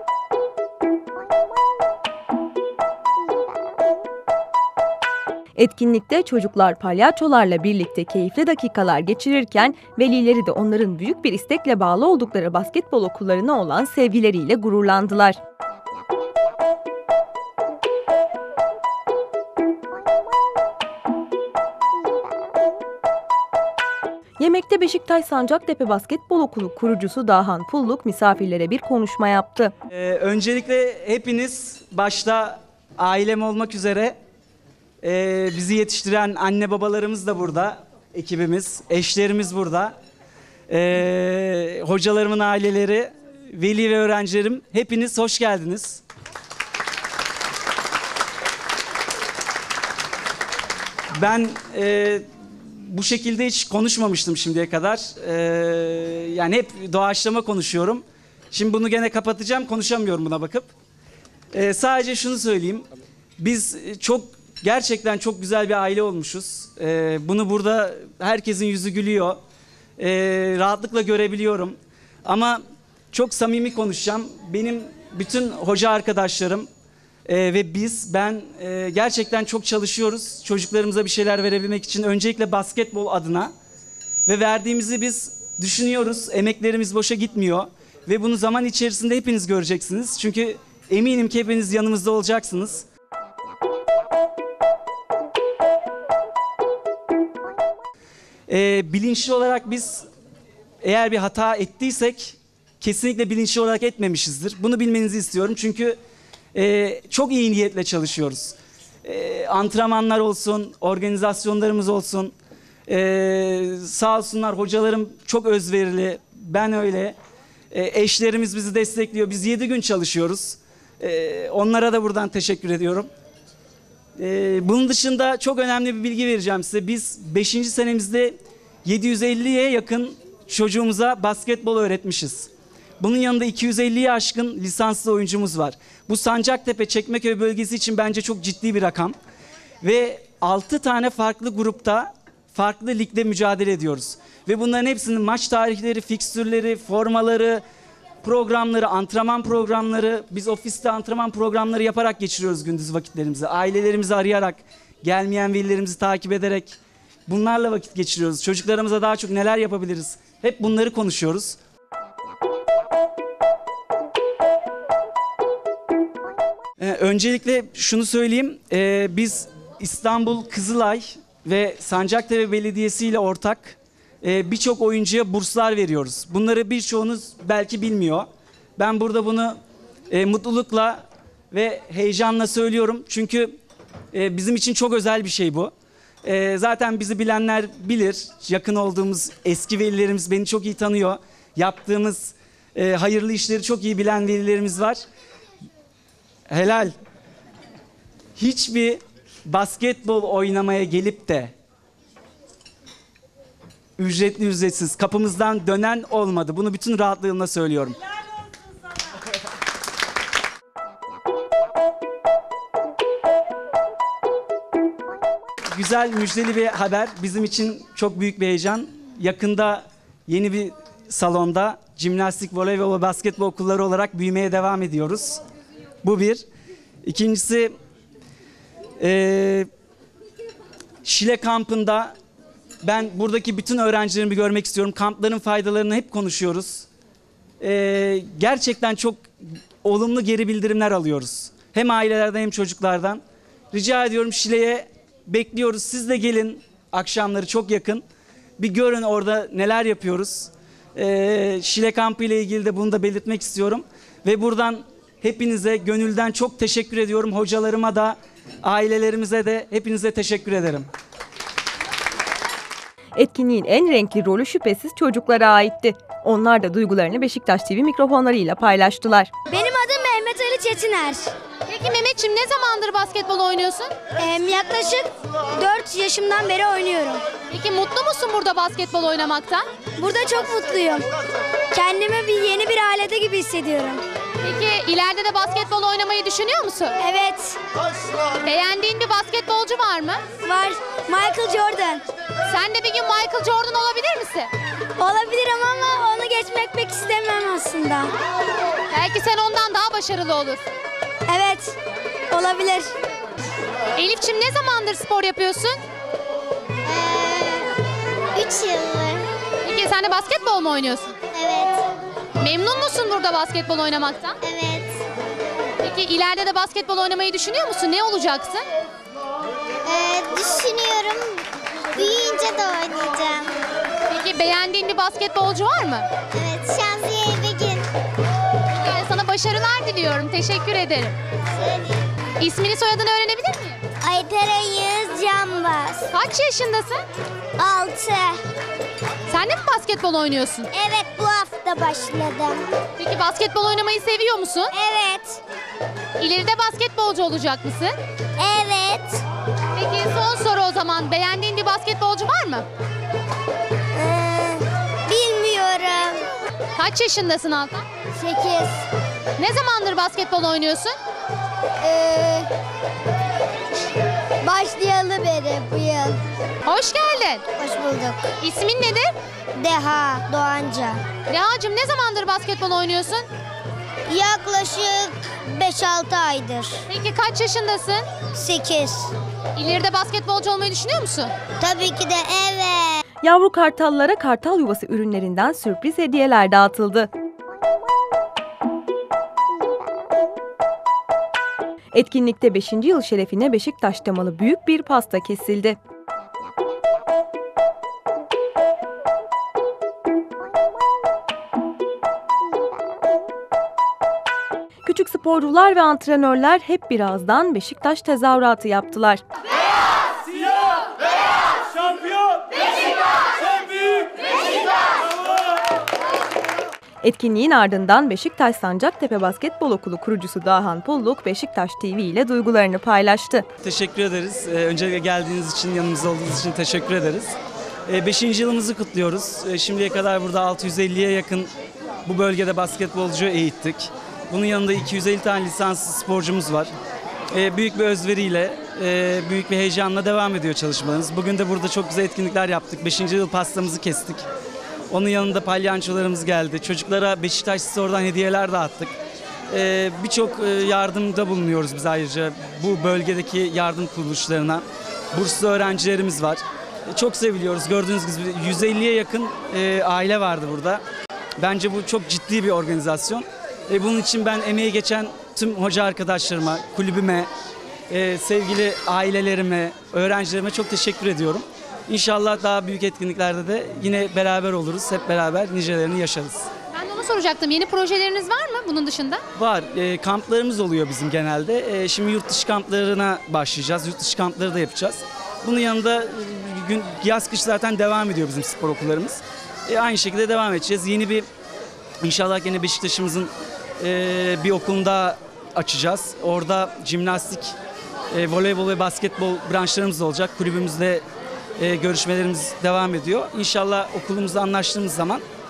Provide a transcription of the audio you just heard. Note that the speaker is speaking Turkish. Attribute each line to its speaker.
Speaker 1: Etkinlikte çocuklar palyaçolarla birlikte keyifli dakikalar geçirirken velileri de onların büyük bir istekle bağlı oldukları basketbol okullarına olan sevgileriyle gururlandılar. Yemekte Beşiktaş Sancaktepe Basketbol Okulu kurucusu Dahan Pulluk misafirlere bir konuşma yaptı.
Speaker 2: Ee, öncelikle hepiniz başta ailem olmak üzere e, bizi yetiştiren anne babalarımız da burada, ekibimiz, eşlerimiz burada. Ee, hocalarımın aileleri, veli ve öğrencilerim hepiniz hoş geldiniz. Ben e, bu şekilde hiç konuşmamıştım şimdiye kadar. Ee, yani hep doğaçlama konuşuyorum. Şimdi bunu gene kapatacağım, konuşamıyorum buna bakıp. Ee, sadece şunu söyleyeyim. Biz çok gerçekten çok güzel bir aile olmuşuz. Ee, bunu burada herkesin yüzü gülüyor. Ee, rahatlıkla görebiliyorum. Ama çok samimi konuşacağım. Benim bütün hoca arkadaşlarım e, ve biz, ben e, gerçekten çok çalışıyoruz. Çocuklarımıza bir şeyler verebilmek için öncelikle basketbol adına. Ve verdiğimizi biz düşünüyoruz. Emeklerimiz boşa gitmiyor. Ve bunu zaman içerisinde hepiniz göreceksiniz. Çünkü eminim ki hepiniz yanımızda olacaksınız. Ee, bilinçli olarak biz eğer bir hata ettiysek kesinlikle bilinçli olarak etmemişizdir. Bunu bilmenizi istiyorum çünkü e, çok iyi niyetle çalışıyoruz. E, antrenmanlar olsun, organizasyonlarımız olsun. E, sağ olsunlar hocalarım çok özverili, ben öyle. E, eşlerimiz bizi destekliyor. Biz 7 gün çalışıyoruz. E, onlara da buradan teşekkür ediyorum. Ee, bunun dışında çok önemli bir bilgi vereceğim size. Biz 5. senemizde 750'ye yakın çocuğumuza basketbol öğretmişiz. Bunun yanında 250'ye aşkın lisanslı oyuncumuz var. Bu Sancaktepe Çekmeköy bölgesi için bence çok ciddi bir rakam. Ve 6 tane farklı grupta farklı ligde mücadele ediyoruz. Ve bunların hepsinin maç tarihleri, fikstürleri, formaları, programları, antrenman programları, biz ofiste antrenman programları yaparak geçiriyoruz gündüz vakitlerimizi. Ailelerimizi arayarak, gelmeyen velilerimizi takip ederek bunlarla vakit geçiriyoruz. Çocuklarımıza daha çok neler yapabiliriz? Hep bunları konuşuyoruz. Ee, öncelikle şunu söyleyeyim. Ee, biz İstanbul Kızılay ve Sancaktepe Belediyesi ile ortak e, birçok oyuncuya burslar veriyoruz. Bunları birçoğunuz belki bilmiyor. Ben burada bunu e, mutlulukla ve heyecanla söylüyorum. Çünkü e, bizim için çok özel bir şey bu. E, zaten bizi bilenler bilir. Yakın olduğumuz eski velilerimiz beni çok iyi tanıyor. Yaptığımız e, hayırlı işleri çok iyi bilen velilerimiz var. Helal. Hiçbir basketbol oynamaya gelip de ücretli ücretsiz kapımızdan dönen olmadı. Bunu bütün rahatlığımla söylüyorum. Güzel müjdeli bir haber. Bizim için çok büyük bir heyecan. Yakında yeni bir salonda jimnastik, voleybol ve basketbol okulları olarak büyümeye devam ediyoruz. Bu bir. İkincisi e, Şile kampında ben buradaki bütün öğrencilerimi görmek istiyorum. Kampların faydalarını hep konuşuyoruz. Ee, gerçekten çok olumlu geri bildirimler alıyoruz. Hem ailelerden hem çocuklardan. Rica ediyorum Şile'ye bekliyoruz. Siz de gelin akşamları çok yakın. Bir görün orada neler yapıyoruz. Ee, Şile kampı ile ilgili de bunu da belirtmek istiyorum. Ve buradan hepinize gönülden çok teşekkür ediyorum. Hocalarıma da, ailelerimize de hepinize teşekkür ederim.
Speaker 1: Etkinliğin en renkli rolü şüphesiz çocuklara aitti. Onlar da duygularını Beşiktaş TV mikrofonlarıyla paylaştılar.
Speaker 3: Benim adım Mehmet Ali Çetiner.
Speaker 4: Peki Mehmetçim ne zamandır basketbol oynuyorsun?
Speaker 3: Ee, yaklaşık 4 yaşımdan beri oynuyorum.
Speaker 4: Peki mutlu musun burada basketbol oynamaktan?
Speaker 3: Burada çok mutluyum. Kendimi bir yeni bir ailede gibi hissediyorum.
Speaker 4: Peki ileride de basketbol oynamayı düşünüyor musun?
Speaker 3: Evet.
Speaker 4: Beğendiğin bir basketbolcu var mı?
Speaker 3: Var. Michael Jordan.
Speaker 4: Sen de bir gün Michael Jordan olabilir misin?
Speaker 3: Olabilirim ama onu geçmek pek istemem aslında.
Speaker 4: Belki sen ondan daha başarılı olur.
Speaker 3: Evet. Olabilir.
Speaker 4: Elifçim ne zamandır spor yapıyorsun?
Speaker 3: Ee, üç yıldır.
Speaker 4: Peki sen de basketbol mu oynuyorsun? Memnun musun burada basketbol oynamaktan?
Speaker 3: Evet.
Speaker 4: Peki ileride de basketbol oynamayı düşünüyor musun? Ne olacaksın?
Speaker 3: Ee, düşünüyorum. Büyüyünce de oynayacağım.
Speaker 4: Peki beğendiğin bir basketbolcu var mı?
Speaker 3: Evet. Şanziye Begin.
Speaker 4: Yani sana başarılar diliyorum. Teşekkür ederim. İsmini soyadını öğrenebilir miyim?
Speaker 3: Aytara Yağız Cambaz.
Speaker 4: Kaç yaşındasın?
Speaker 3: Altı.
Speaker 4: Sen de mi basketbol oynuyorsun?
Speaker 3: Evet bu hafta başladım.
Speaker 4: Peki basketbol oynamayı seviyor musun?
Speaker 3: Evet.
Speaker 4: İleride basketbolcu olacak mısın?
Speaker 3: Evet.
Speaker 4: Peki son soru o zaman. Beğendiğin bir basketbolcu var mı?
Speaker 3: Ee, bilmiyorum.
Speaker 4: Kaç yaşındasın Altan?
Speaker 3: Sekiz.
Speaker 4: Ne zamandır basketbol oynuyorsun?
Speaker 3: Ee,
Speaker 4: Hoş geldin.
Speaker 3: Hoş bulduk.
Speaker 4: İsmin nedir?
Speaker 3: Deha Doğanca.
Speaker 4: Reha'cığım ne zamandır basketbol oynuyorsun?
Speaker 3: Yaklaşık 5-6 aydır.
Speaker 4: Peki kaç yaşındasın?
Speaker 3: 8.
Speaker 4: İleride basketbolcu olmayı düşünüyor musun?
Speaker 3: Tabii ki de evet.
Speaker 1: Yavru kartallara kartal yuvası ürünlerinden sürpriz hediyeler dağıtıldı. Etkinlikte 5. yıl şerefine Beşiktaş temalı büyük bir pasta kesildi. Küçük sporcular ve antrenörler hep birazdan Beşiktaş tezahüratı yaptılar. Etkinliğin ardından Beşiktaş Sancaktepe Basketbol Okulu kurucusu Dahan Pulluk Beşiktaş TV ile duygularını paylaştı.
Speaker 2: Teşekkür ederiz. Ee, öncelikle geldiğiniz için, yanımızda olduğunuz için teşekkür ederiz. Ee, beşinci yılımızı kutluyoruz. Ee, şimdiye kadar burada 650'ye yakın bu bölgede basketbolcu eğittik. Bunun yanında 250 tane lisanslı sporcumuz var. Ee, büyük bir özveriyle, e, büyük bir heyecanla devam ediyor çalışmalarımız. Bugün de burada çok güzel etkinlikler yaptık. Beşinci yıl pastamızı kestik. Onun yanında palyançolarımız geldi. Çocuklara Beşiktaş Store'dan hediyeler dağıttık. Ee, Birçok e, yardımda bulunuyoruz biz ayrıca bu bölgedeki yardım kuruluşlarına. Burslu öğrencilerimiz var. E, Çok seviliyoruz. Gördüğünüz gibi 150'ye yakın e, aile vardı burada. Bence bu çok ciddi bir organizasyon. E, Bunun için ben emeği geçen tüm hoca arkadaşlarıma, kulübüme, e, sevgili ailelerime, öğrencilerime çok teşekkür ediyorum. İnşallah daha büyük etkinliklerde de yine beraber oluruz. Hep beraber nicelerini yaşarız.
Speaker 4: Ben de onu soracaktım. Yeni projeleriniz var mı bunun dışında?
Speaker 2: Var. E, kamplarımız oluyor bizim genelde. E, şimdi yurt dışı kamplarına başlayacağız. Yurt dışı kampları da yapacağız. Bunun yanında e, gün yaz kış zaten devam ediyor bizim spor okullarımız. E, aynı şekilde devam edeceğiz. Yeni bir inşallah yine Beşiktaş'ımızın e, bir okulunda açacağız. Orada jimnastik, e, voleybol ve basketbol branşlarımız olacak. Kulübümüzde e, görüşmelerimiz devam ediyor. İnşallah okulumuzla anlaştığımız zaman